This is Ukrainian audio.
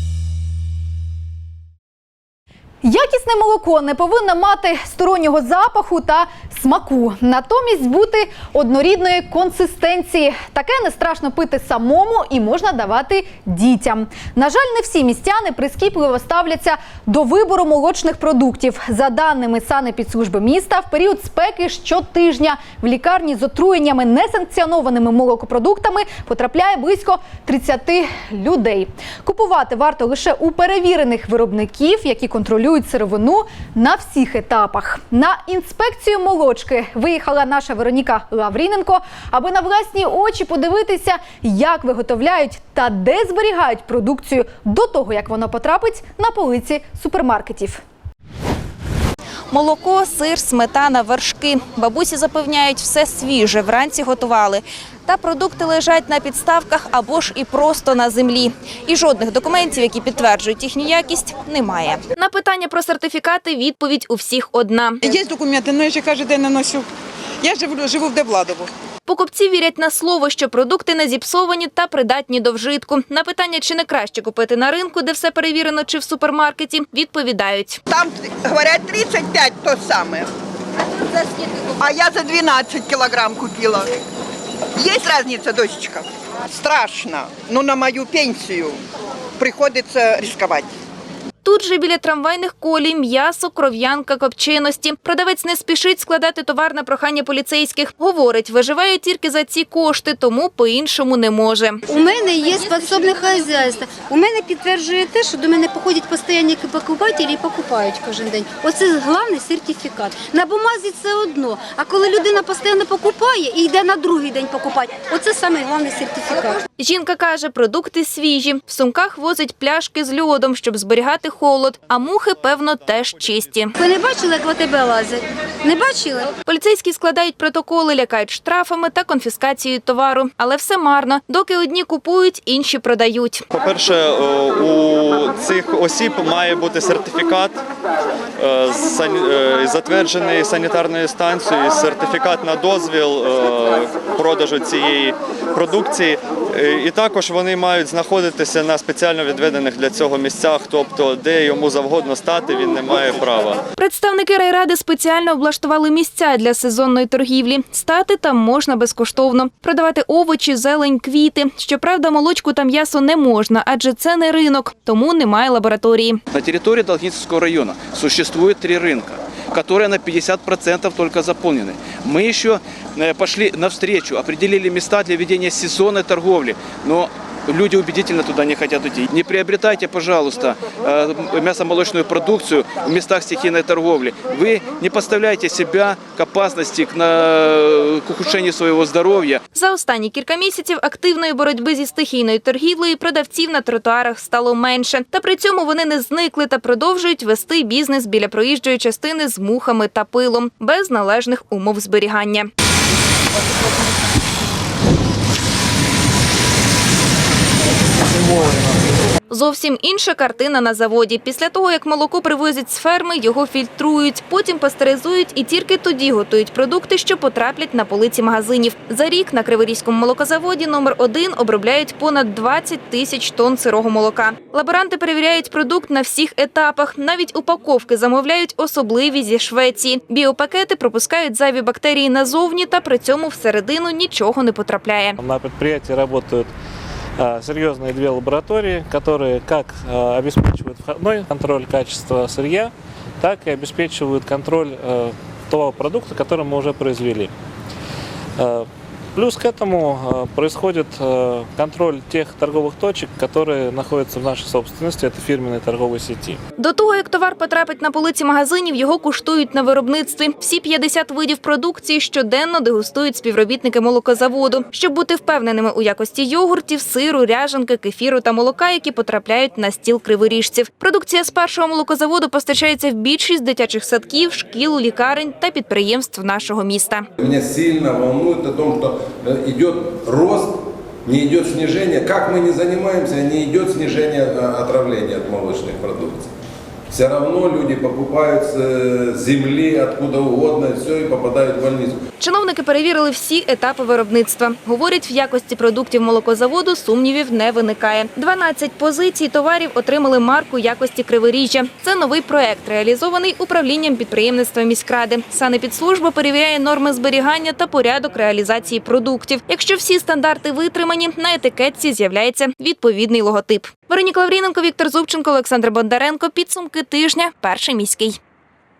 Якісне молоко не повинно мати стороннього запаху та смаку, натомість бути однорідної консистенції. Таке не страшно пити самому і можна давати дітям. На жаль, не всі містяни прискіпливо ставляться до вибору молочних продуктів. За даними санепідслужби міста, в період спеки щотижня в лікарні з отруєннями несанкціонованими молокопродуктами потрапляє близько 30 людей. Купувати варто лише у перевірених виробників, які контролюють сировину на всіх етапах. На інспекцію молочки виїхала наша Вероніка Лавріненко, аби на власні очі подивитися, як виготовляють та де зберігають продукцію до того, як вона потрапить на полиці супермаркетів. Молоко, сир, сметана, вершки. Бабусі запевняють, все свіже, вранці готували. Та продукти лежать на підставках або ж і просто на землі. І жодних документів, які підтверджують їхню якість, немає. На питання про сертифікати відповідь у всіх одна. Є документи, але я ще кожен день не ношу. Я живу, живу в Девладово. Покупці вірять на слово, що продукти не зіпсовані та придатні до вжитку. На питання, чи не краще купити на ринку, де все перевірено, чи в супермаркеті, відповідають. Там говорять 35 то саме. А я за 12 кілограм купила. Є разница, дочечка? Страшно. но на мою пенсію приходиться ризикувати. Тут же біля трамвайних колій м'ясо, кров'янка, копченості. Продавець не спішить складати товар на прохання поліцейських. Говорить, виживає тільки за ці кошти, тому по-іншому не може. У мене є підсобне хазяйство. У мене підтверджує те, що до мене походять постійні покупателі і покупають кожен день. Оце головний сертифікат. На бумазі це одно. А коли людина постійно покупає і йде на другий день покупати, оце саме головний сертифікат. Жінка каже, продукти свіжі. В сумках возить пляшки з льодом, щоб зберігати відчувати холод, а мухи, певно, теж чисті. Ви не бачили, як в АТБ лазить? Не бачили? Поліцейські складають протоколи, лякають штрафами та конфіскацією товару. Але все марно. Доки одні купують, інші продають. По-перше, е, у цих осіб має бути сертифікат е, е, затверджений санітарною станцією, сертифікат на дозвіл продажу цієї продукції. І також вони мають знаходитися на спеціально відведених для цього місцях, тобто де йому завгодно стати, він не має права. Представники райради спеціально облаштували місця для сезонної торгівлі. Стати там можна безкоштовно, продавати овочі, зелень, квіти. Щоправда, молочку та м'ясо не можна, адже це не ринок, тому немає лабораторії. На території Долгинского району существує три ринка. которые на 50% только заполнены. Мы еще е, пошли навстречу, определили места для ведения сезонной торговли, но люди убедительно туда не хотят идти. Не приобретайте, пожалуйста, э, мясомолочную продукцию в местах стихийной торговли. Вы не поставляйте себя к опасности, к, на- к ухудшению своего здоровья. За останні кілька місяців активної боротьби зі стихійною торгівлею продавців на тротуарах стало менше. Та при цьому вони не зникли та продовжують вести бізнес біля проїжджої частини з мухами та пилом без належних умов зберігання. Зовсім інша картина на заводі. Після того, як молоко привозять з ферми, його фільтрують, потім пастеризують і тільки тоді готують продукти, що потраплять на полиці магазинів. За рік на Криворізькому молокозаводі номер 1 обробляють понад 20 тисяч тонн сирого молока. Лаборанти перевіряють продукт на всіх етапах. Навіть упаковки замовляють особливі зі Швеції. Біопакети пропускають зайві бактерії назовні, та при цьому всередину нічого не потрапляє. На работают а, серьезные две лаборатории, которые как а, обеспечивают входной контроль качества сырья, так и обеспечивают контроль э, того продукта, который мы уже произвели. Плюс к этому происходит контроль тех торговых точек, которые находятся в нашей собственности, это фирменной торговой сети. До того, як товар потрапить на полиці магазинів, його куштують на виробництві. Всі 50 видів продукції щоденно дегустують співробітники молокозаводу, щоб бути впевненими у якості йогуртів, сиру, ряженки, кефіру та молока, які потрапляють на стіл криворіжців. Продукція з першого молокозаводу постачається в більшість дитячих садків, шкіл, лікарень та підприємств нашого міста. Мене сильно волнує те, що Э, идет рост, не идет снижение. Как мы не занимаемся, не идет снижение э, отравления от молочных продуктов. Все равно люди покупают с э, земли, откуда угодно, все и попадают в больницу. Чиновники перевірили всі етапи виробництва. Говорять, в якості продуктів молокозаводу сумнівів не виникає. 12 позицій товарів отримали марку якості криворіжжя. Це новий проект, реалізований управлінням підприємництва міськради. Санепідслужба перевіряє норми зберігання та порядок реалізації продуктів. Якщо всі стандарти витримані, на етикетці з'являється відповідний логотип. Вероніка Лавріненко, Віктор Зубченко, Олександр Бондаренко. Підсумки тижня. Перший міський.